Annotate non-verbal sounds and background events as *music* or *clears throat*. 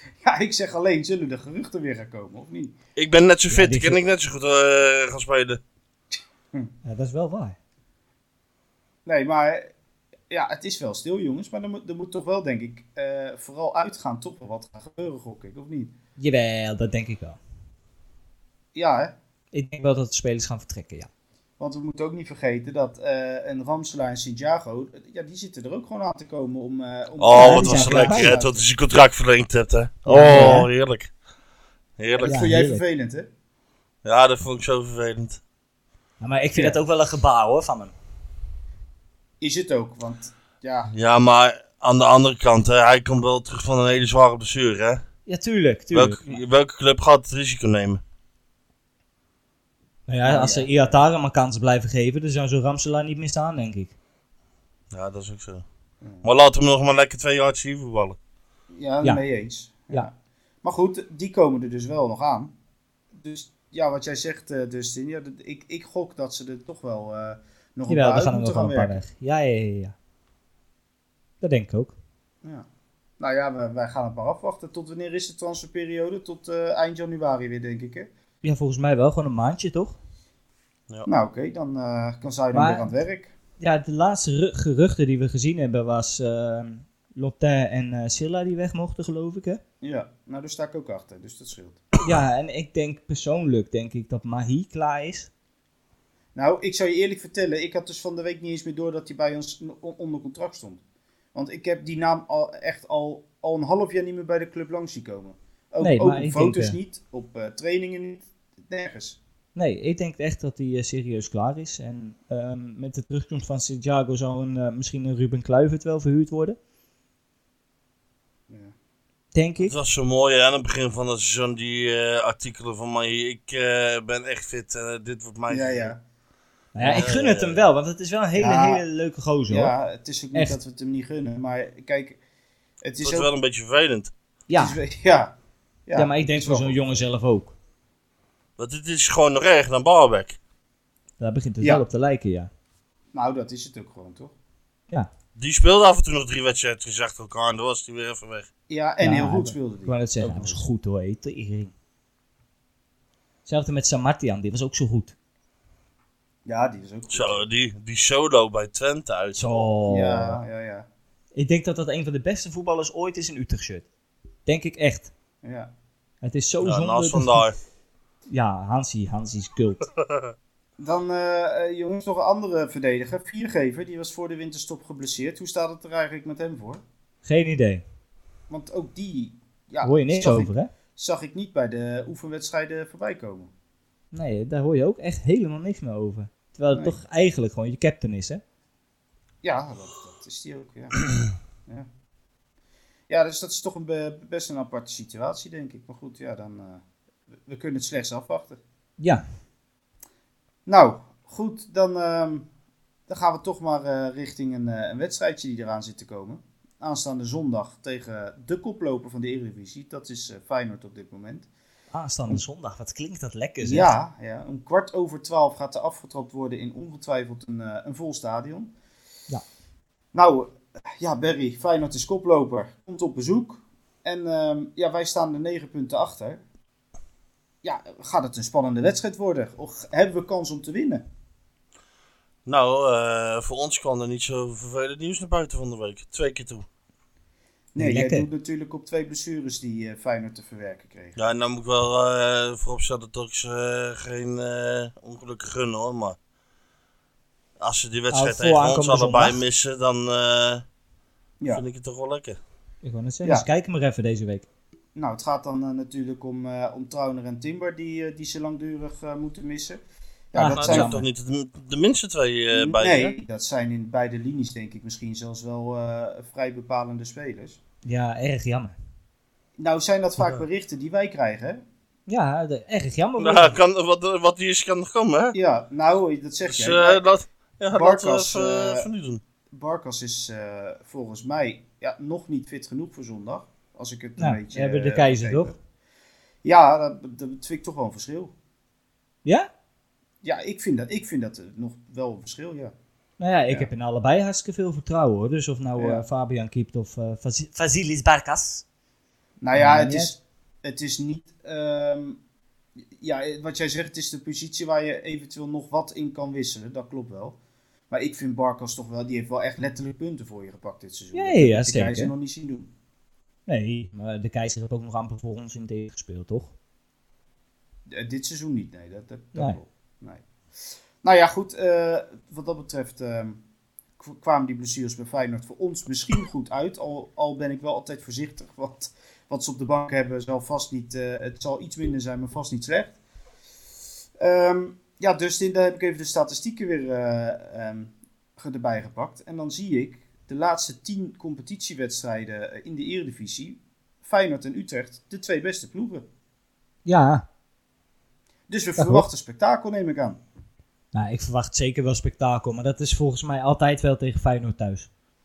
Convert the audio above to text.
Ja, ik zeg alleen, zullen de geruchten weer gaan komen, of niet? Ik ben net zo Ja, fit, die ik kan fit- ik net zo goed eh, gaan spelen. Ja, dat is wel waar. Nee, maar ja, het is wel stil, jongens. Maar er moet, er moet toch wel, denk ik, eh, vooral uitgaan toch wel wat gaan gebeuren, gok ik, of niet? Jawel, dat denk ik wel. Ja, hè? Ik denk wel dat de spelers gaan vertrekken, ja. Want we moeten ook niet vergeten dat eh een Ramselaar en Santiago, ja, die zitten er ook gewoon aan te komen om... eh, om Oh, Ja, wat die was zijn het er lekker allebei hè, uit. dat je je contract verlengd hebt hè. Ja, Oh, ja. heerlijk. Heerlijk. Dat Ja, vond jij heerlijk. vervelend, hè? Ja, dat vond ik zo vervelend. Ja, maar ik vind Ja. dat ook wel een gebaar hoor van hem. Is het ook, want ja, Ja, maar aan de andere kant, hè, hij komt wel terug van een hele zware blessure hè. Ja, tuurlijk. tuurlijk. Welke, welke club gaat het risico nemen? Nou ja, Ja, als ja. ze Iatara maar kansen blijven geven, dan zou zo'n Ramselaar niet meer staan, denk ik. Ja, dat is ook zo. Maar laten we hem nog maar lekker twee jaar zien voetballen. ja, Ja. mee eens. Ja. Maar goed, die komen er dus wel nog aan. Dus ja, wat jij zegt, eh Dustin, ja, dat- ik, ik gok dat ze er toch wel eh, nog een Jawel, paar uit dan gaan er moeten nog gaan wel een paar werken. weg. Ja, ja, ja, ja. Dat denk ik ook. Ja. Nou ja, we- wij gaan het maar afwachten. Tot wanneer is de transferperiode? Tot eh, eind januari weer, denk ik, hè? Ja, volgens mij wel. Gewoon een maandje, toch? Nou, oké, dan eh, kan zij dan Maar- weer aan het werk. Ja, de laatste ru- geruchten die we gezien hebben was eh Lotin en eh Silla die weg mochten, geloof ik, hè? Ja, nou, daar sta ik ook achter, dus dat scheelt. Ja, en ik denk persoonlijk denk ik dat Mahi klaar is. Nou, ik zou je eerlijk vertellen, ik had dus van de week niet eens meer door dat hij bij ons n- on- onder contract stond. Want ik heb die naam al, echt al, al een half jaar niet meer bij de club langs zien komen. Ook, Nee, ook maar op ik foto's denk, eh, niet, op eh, trainingen niet, nergens. Nee, ik denk echt dat hij eh, serieus klaar is. En ehm, met de terugkomst van Santiago zou een, eh, misschien een Ruben Kluivert wel verhuurd worden. Ja. Denk ik. Het was zo mooi hè, aan het begin van het seizoen, die eh, artikelen van mij. Ik eh, ben echt fit, eh, dit wordt mijn... Ja, ja. Nou ja, ik gun het eh, hem wel, want het is wel een hele, Ja. hele leuke gozer hoor. ja, het is ook niet Echt. dat we het hem niet gunnen, maar kijk, het Het is wordt ook... wel een beetje vervelend. Ja. het is- *laughs* ja. Ja, maar ik denk het is voor wel zo'n goed. jongen zelf ook. Want dit is gewoon nog erg naar Barbeck. Daar begint het Ja. wel op te lijken, ja. Nou, dat is het ook gewoon, toch? Die speelde af en toe nog drie wedstrijdjes achter elkaar en dan was hij weer even weg. Ja, en Ja, heel goed dat- speelde Ik die. wou net zeggen, Ook dat was nog eens. goed hoor, hé, tering. Hetzelfde met Samartian, die was ook zo goed. Ja, die was ook goed. Zo, die, die solo bij Twente uit. Zo. Ja, ja, ja. Ik denk dat dat een van de beste voetballers ooit is in Utrecht shirt. Denk ik echt. ja. Het is zo Ja, zonde. naast dat- van daar. Ja, Hansi, Hansi is cult. Dan, eh, eh, jongens, nog een andere verdediger. Viergever, die was voor de winterstop geblesseerd. Hoe staat het er eigenlijk met hem voor? Geen idee. Want ook die ja, hoor je niks zag, over, ik, hè? zag ik niet bij de oefenwedstrijden voorbij komen. Nee, daar hoor je ook echt helemaal niks meer over. Terwijl het Nee. toch eigenlijk gewoon je captain is, hè? Ja, dat, dat is die ook, *clears throat* ja. ja. Ja, dus dat is toch een be- best een aparte situatie, denk ik. Maar goed, ja, dan... eh, we- we kunnen het slechts afwachten. Ja. Nou, goed, dan, ehm, dan gaan we toch maar eh, richting een, eh, een wedstrijdje die eraan zit te komen. Aanstaande zondag tegen de koploper van de Eredivisie. Dat is eh, Feyenoord op dit moment. Aanstaande zondag, wat klinkt dat lekker, zeg. Ja, ja, om kwart over twaalf gaat er afgetrapt worden in ongetwijfeld een, eh, een vol stadion. Ja. Nou, eh, ja, Berry, Feyenoord is koploper. Komt op bezoek. En ehm, ja, wij staan er negen punten achter. Ja, gaat het een spannende wedstrijd worden? Of hebben we kans om te winnen? Nou, eh, voor ons kwam er niet zo vervelend nieuws naar buiten van de week. Twee keer toe. Nee, jij Lekker. doet natuurlijk op twee blessures die eh Feyenoord te verwerken kreeg. Ja, en dan moet ik wel eh vooropstellen dat ik ze eh, geen eh, ongelukken gunnen hoor. Maar als ze die wedstrijd Ah, voor tegen ons aankomende allebei zondag. missen, dan eh, Ja. vind ik het toch wel lekker. Ik wou net zeggen, Ja. dus kijk hem maar even deze week. Nou, het gaat dan eh, natuurlijk om, eh om Trauner en Timber die, eh, die ze langdurig eh, moeten missen. Ja, Ah, dat Nou, dat zijn zijn toch niet de, de minste twee eh, bij je, hè? nee, dat zijn in beide linies denk ik misschien zelfs wel eh, vrij bepalende spelers. Ja, erg jammer. Nou, zijn dat vaak Ja. berichten die wij krijgen? hè? Ja, de- erg jammer. Nou, kan, wat, wat hier is, kan nog komen, hè? Ja, nou, dat zeg Dus jij. eh, laat, ja, laten we Barkas, even eh, eh, van nu doen. Barkas is eh, volgens mij ja, nog niet fit genoeg voor zondag. Als ik het een Nou, beetje... we hebben de eh, keizer, begreep toch? heb. Ja, dat, dat vind ik toch wel een verschil. Ja? Ja, ik vind dat, ik vind dat eh, nog wel een verschil, ja. Nou ja, ik Ja. heb in allebei hartstikke veel vertrouwen, hoor. Dus of nou Ja. eh, Fabian keept of eh Fas- Vasilis Barkas. Nou ja, Ja, het ja. is, het is niet. ehm, ja, wat jij zegt, het is de positie waar je eventueel nog wat in kan wisselen. Dat klopt wel. Maar ik vind Barkas toch wel, die heeft wel echt letterlijk punten voor je gepakt dit seizoen. Ja, ja, ja, Dat kan je ze zeker. nog niet zien doen. Nee, maar de keizer heeft ook nog amper voor ons in tegen gespeeld, toch? Eh, dit seizoen niet, nee. Dat, dat, dat Nee. klopt. Nee. Nou ja, goed. eh, wat dat betreft ehm, k- kwamen die blessures bij Feyenoord voor ons misschien goed uit. Al, al ben ik wel altijd voorzichtig. Want wat ze op de bank hebben zal vast niet... eh, het zal iets minder zijn, maar vast niet slecht. Ehm, ja, Dustin, daar heb ik even de statistieken weer eh, ehm, ge- erbij gepakt. En dan zie ik de laatste tien competitiewedstrijden eh, in de Eredivisie... Feyenoord en Utrecht, de twee beste ploegen. Ja, Dus we goed. verwachten spektakel, neem ik aan. nou, ik verwacht zeker wel spektakel, maar dat is volgens mij altijd wel tegen Feyenoord thuis.